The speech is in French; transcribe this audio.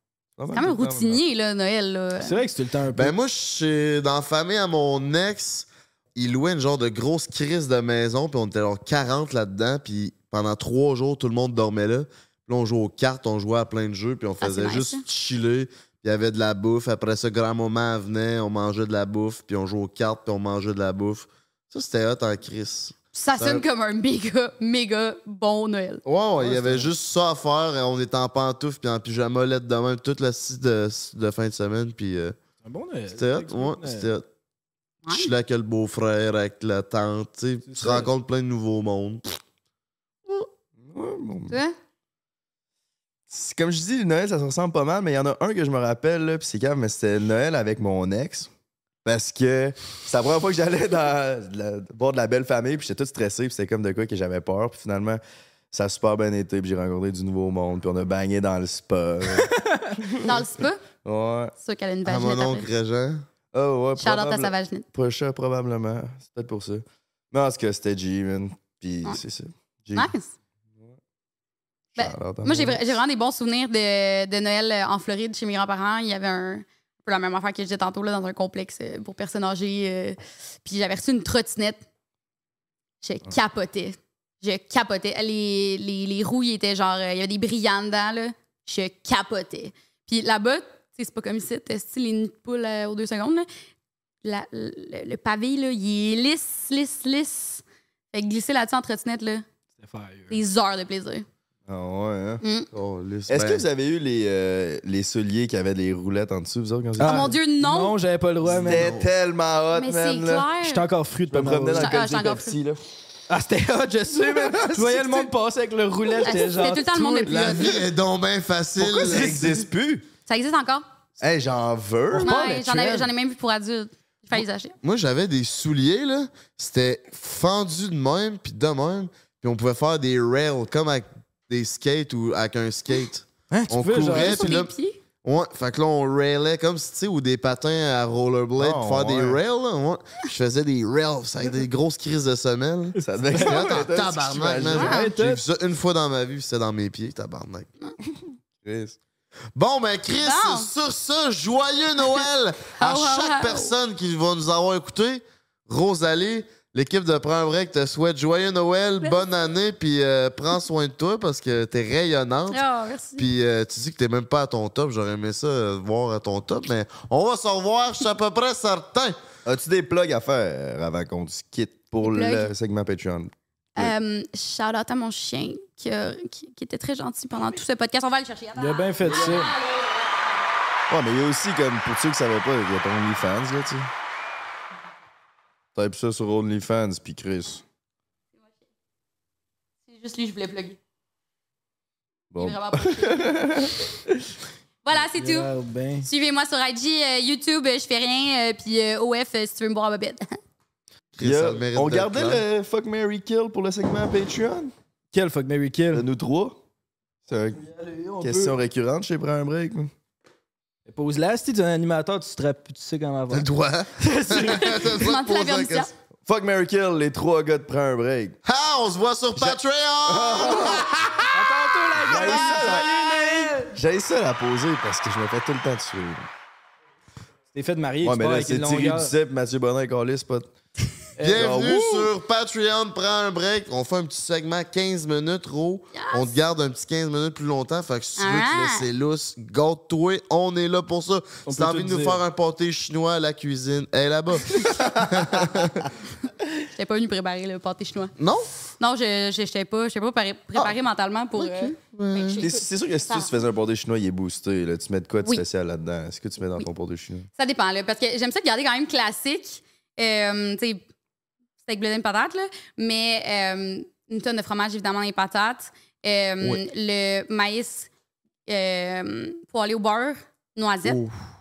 C'est quand même routinier, là, Noël. Là. C'est vrai que c'est tout le temps un peu. Ben moi, je suis dans la famille à mon ex. Il louait une genre de grosse crise de maison, puis on était genre 40 là-dedans, puis pendant trois jours, tout le monde dormait là. Puis là, on jouait aux cartes, on jouait à plein de jeux, puis on Ah, faisait c'est nice, juste ça. chiller. Puis il y avait de la bouffe. Après ça, grand-maman elle venait, on mangeait de la bouffe, puis on jouait aux cartes, puis on mangeait de la bouffe. Ça, c'était hot en crise. Ça sonne comme un méga, méga bon Noël. Ouais, ouais, il y avait juste ça à faire. et on était en pantoufles, puis en pyjama lettre de même, toute la scie de, de fin de semaine, puis... euh, C'est un bon Noël. C'était hot, un ouais, bon euh, Noël. c'était hot. Ouais. Je suis là avec le beau-frère, avec la tante, tu sais, C'est tu ça. rencontres plein de nouveaux mondes. Toi? c'est- comme je dis, le Noël, ça se ressemble pas mal, mais il y en a un que je me rappelle, là, puis c'est quand mais c'était le Noël avec mon ex. Parce que c'est la première fois que j'allais dans, de la- voir de la belle famille, puis j'étais tout stressé, puis c'était comme de quoi que j'avais peur. Puis finalement, ça a super bien été, puis j'ai rencontré du nouveau monde, puis on a bagné dans le spa. Dans le spa, ouais. c'est sûr qu'elle a une Ah, vaginette. après. Régent. Ah Shout-out à ouais, sa probable- vaginette. Prochain, probablement. C'est peut-être pour ça. Mais en tout cas, c'était G, man. Puis Ouais. c'est ça. G. Nice. Ben, Shout-out à moi, j'ai mon vra- ex. j'ai vraiment des bons souvenirs de, de Noël euh, en Floride chez mes grands-parents. Il y avait un, un peu la même affaire que je disais tantôt là, dans un complexe euh, pour personnes âgées. euh, puis j'avais reçu une trottinette. Je capotais. Je capotais. Les, les, les roues, ils étaient genre. euh, il y avait des brillants dedans. Là. Je capotais. Puis là-bas, tu sais, c'est pas comme ici, t'as style les nids de poule euh, aux deux secondes. là. La- le, le pavé, là, il est lisse, lisse, lisse. Fait que glisser là-dessus en trottinette, là, des heures de plaisir. Ah ouais, hein? Mm. Est-ce que vous avez eu les, euh, les souliers qui avaient des roulettes en dessous, vous autres, quand vous Ah, étiez- mon Dieu, non! Non, j'avais pas le droit, mais. C'était tellement hot, Mais c'est man. là. clair. J'étais encore fru de Je me pas promenais dans m'avoir- le Ah, j'étais Colisée encore Pepsi, là. Ah, c'était hot, je sais, mais je voyais le monde passer avec le roulet, Ah, j'étais c'était genre. tout le temps le monde le plus La hot. vie est donc bien facile. Pourquoi ça n'existe plus? Ça existe encore? Hey, j'en veux. Non, parle j'en avais- actuel. j'en ai même vu pour adultes. J'ai failli les acheter. Moi, j'avais des souliers, là. C'était fendu de même, puis de même. Puis on pouvait faire des rails, comme avec des skates ou avec un skate. Hein, tu on pouvais, genre, courait, aller Sur puis les là... pieds? Ouais, fait que là, on railait comme si, tu sais, ou des patins à rollerblade Ah, pour faire des ouais. rails, là. Ouais. Je faisais des rails, ça avait des grosses crises de semelles. Ça devait C'était être hot en tabarnak, man. Ouais, J'ai t'as- vu ça une fois dans ma vie, puis c'était dans mes pieds, tabarnak. Chris. Bon, ben, Chris, Bon. Oh, sur ce, joyeux Noël à How, how, chaque how. personne qui va nous avoir écouté. Rosalie, l'équipe de Prends un Break te souhaite joyeux Noël, Merci. bonne année, puis euh, prends soin de toi parce que t'es rayonnante. Ah, merci. Puis euh, tu dis que t'es même pas à ton top. J'aurais aimé ça euh, voir à ton top, mais on va se revoir, je suis à peu près certain. As-tu des plugs à faire avant qu'on se quitte pour Des plugs? le segment Patreon? Euh, shout out à mon chien qui, a- qui- qui était très gentil pendant tout ce podcast. On va le chercher. Il a bien fait ça. Ouais, mais il y a aussi, comme pour ceux qui savaient pas, il y a ton OnlyFans, là, tu sais. Type ça sur OnlyFans, puis Chris. C'est juste lui que je voulais plugger. Il est Bon. vraiment pas chier. Voilà, c'est tout. Ah, ben. Suivez-moi sur IG, euh, YouTube, euh, je fais rien, euh, puis euh, OF euh, si tu veux me boire à bobette. Chris, Y'a- ça le mérite on d'être gardait clair. le Fuck Mary Kill pour le segment Patreon? Kill, fuck Mary De Kill. nous trois? C'est une question récurrente chez Prends un Break. man. Pose-la, si t'es un animateur, tu, te rappelles- tu sais comment T'as avoir. le doigt. T'as le droit Je m'en de fous la poser la permission. question. Fuck Mary Kill, les trois gars de Prends un Break. Ah, on se voit sur Patreon! J'ai ça, la... ça la poser parce que je me fais tout le temps dessus. T'es fait de marier, Ouais, tu mais pars là, avec c'est une Thierry longueur. Duceppe, Mathieu Bonin et Carlis, pas. Eh, Bienvenue Ah, wouh! sur Patreon, prends un break. On fait un petit segment 15 minutes, Ro. On te garde un petit 15 minutes plus longtemps. Fait que si tu veux Ah. te laisser lousse, garde-toi. On est là pour ça. On si peut t'as envie tout de nous dire. faire un pâté chinois à la cuisine, elle est là-bas. J'étais pas venu préparer le pâté chinois. non? Non, je je- j'étais pas, j'étais pas paré- préparé mentalement pour. euh, fait que C'est j'ai- c'est sûr que si Ça tu va. te faisais un pâté chinois, il est boosté. Là. Tu mets de quoi de Oui. spécial là-dedans? Est-ce que tu mets dans Oui. ton pâté chinois? Ça dépend, là, parce que j'aime ça de garder quand même classique. Euh, tu sais, steak blé de patate, là, mais euh, une tonne de fromage, évidemment, dans les patates. Euh, Oui. Le maïs euh, poêlé au beurre, noisette. Ouf.